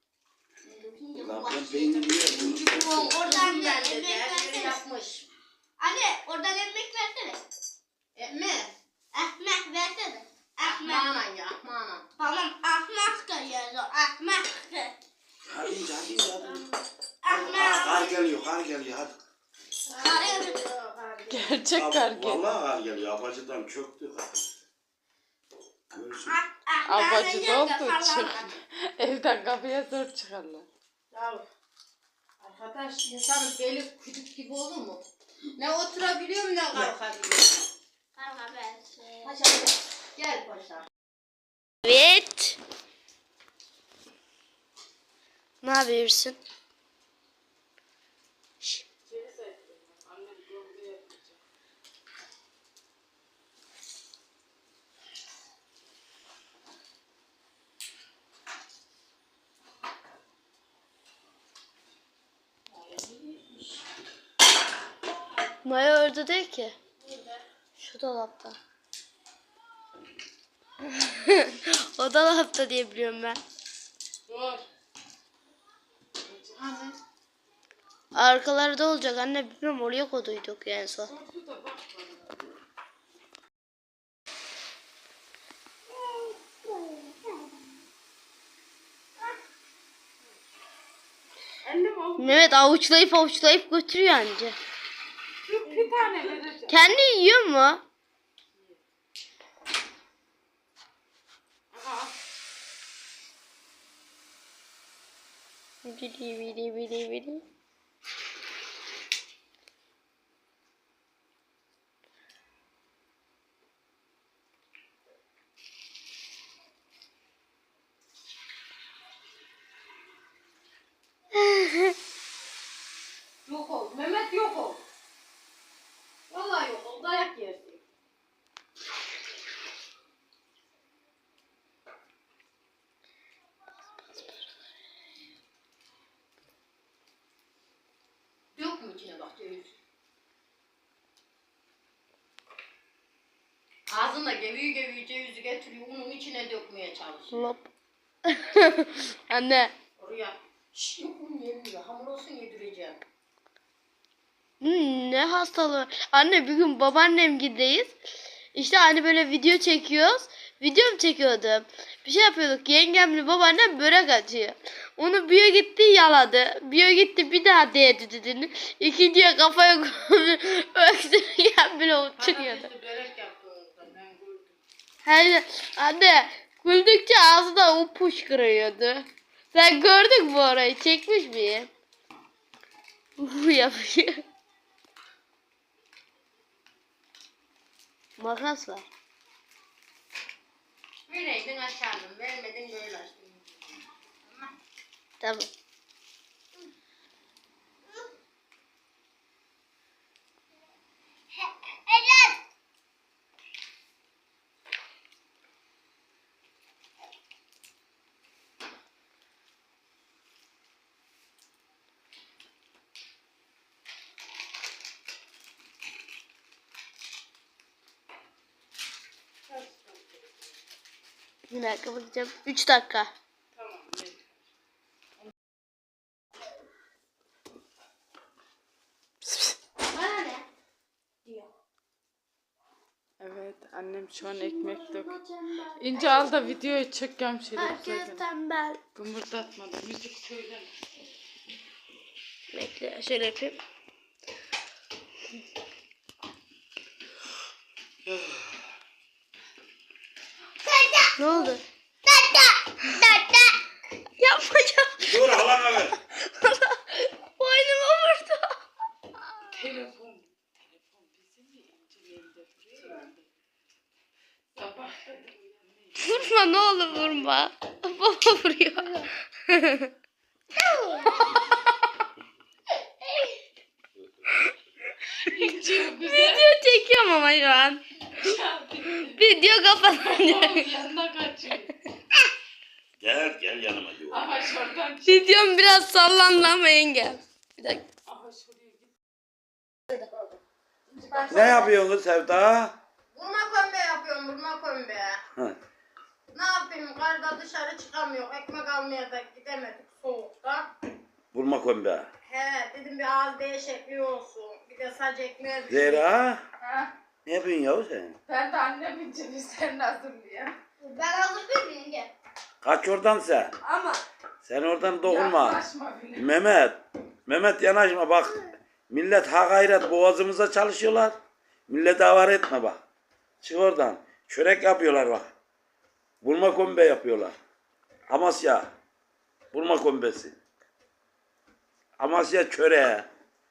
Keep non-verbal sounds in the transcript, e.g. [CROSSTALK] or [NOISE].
Ben peyniri yerim. Oradan da ekmek versene. yapmış. Anne oradan ekmek versene. Ekmek. Ekmek versene. Ekmek. Ahmana ya ahmana. Tamam ekmek de yiyoruz. Ekmek de. Hadi ince hadi ince hadi. Aa, kar geliyor kar geliyor hadi. Hayır. Gerçek Ab- kar geliyor. Vallahi kar geliyor. Abacıdan çöktü kar. Görürsün. Abacı doldu çık. [LAUGHS] Evden kapıya zor çıkarlar. Ya arkadaş insanın beli küçük gibi olur mu? Ne oturabiliyorum ne kalkabiliyorum. Karma versin. Paşa gel paşa. Evet. Ne yapıyorsun? Maya orada değil ki. Şu dolapta. [LAUGHS] o dolapta diye biliyorum ben. Dur. Arkalarda olacak anne bilmiyorum oraya koyduyduk en son. Mehmet avuçlayıp avuçlayıp götürüyor anca. Bir tane vereceğim. Kendi yiyor mu? Bili bili bili bili. Yok ol. Mehmet yok ol. Vallahi yok ol. Dayak yersin. Yok mu içine bak ceviz? Ağzına geviyor geviyor cevizi getiriyor unun içine dökmeye çalışıyor. Lop. [LAUGHS] Anne Oraya şşş yok un yemiyor hamur olsun yedireceğim. Hmm, ne hastalığı. Anne bir gün babaannem gideyiz. İşte hani böyle video çekiyoruz. Video mu çekiyordum? Bir şey yapıyorduk. Yengemle babaannem börek açıyor. Onu büyü gitti yaladı. Büyü gitti bir daha değdi dedini. İkinciye kafaya koydu. [LAUGHS] Öksürürken bile. Patatesli börek da gördüm. Her anne güldükçe ağzına upuş kırıyordu. Sen gördün mü orayı? Çekmiş miyim? Uhu yapıyor. Makas var. Vereydin açardım. Vermedin böyle açtım. Tamam. Dakika bakacağım. 3 dakika. Bana ne? Evet annem şu an ekmek dök. İnce al da videoyu çekeceğim şöyle güzel. tembel. Gımırdatmadan müzik söyleme. Bekle şöyle yapayım. Ne oldu? Yapmayacağım. Dur halama ver. [LAUGHS] Boynuma vurdu. Telefon. Telefon bizim mi? İnceleyin de buraya. Sabah Vurma ne olur vurma. Baba vuruyor. Video çekiyorum ama şu an. Video kapanacak. yanına kaçıyor. Gel gel yanıma diyor. Aha şuradan çık. Videom biraz sallandı ama engel. Bir dakika. Aha şuraya git. Ne yapıyorsun kız Sevda? Vurma kömbe yapıyorum vurma kömbe. Hı. Ne yapayım karda dışarı çıkamıyor. Ekmek almaya da gidemedik soğukta. Vurma kombe. He dedim bir ağız değişikliği olsun. Bir de saç ekmeğe bir şey. Zehra. Ha, Ne yapıyorsun yahu sen? ben de annemin cebisen hazırlıyor. Ben hazır değil miyim? Gel. Kaç oradan sen. Ama Sen oradan dokunma. Yaklaşma bile. Mehmet. Mehmet yanaşma bak. Millet ha gayret boğazımıza çalışıyorlar. Millete avar etme bak. Çık oradan. Çörek yapıyorlar bak. Vurma kombe yapıyorlar. Amasya. Vurma kombesi. Amasya çöreği.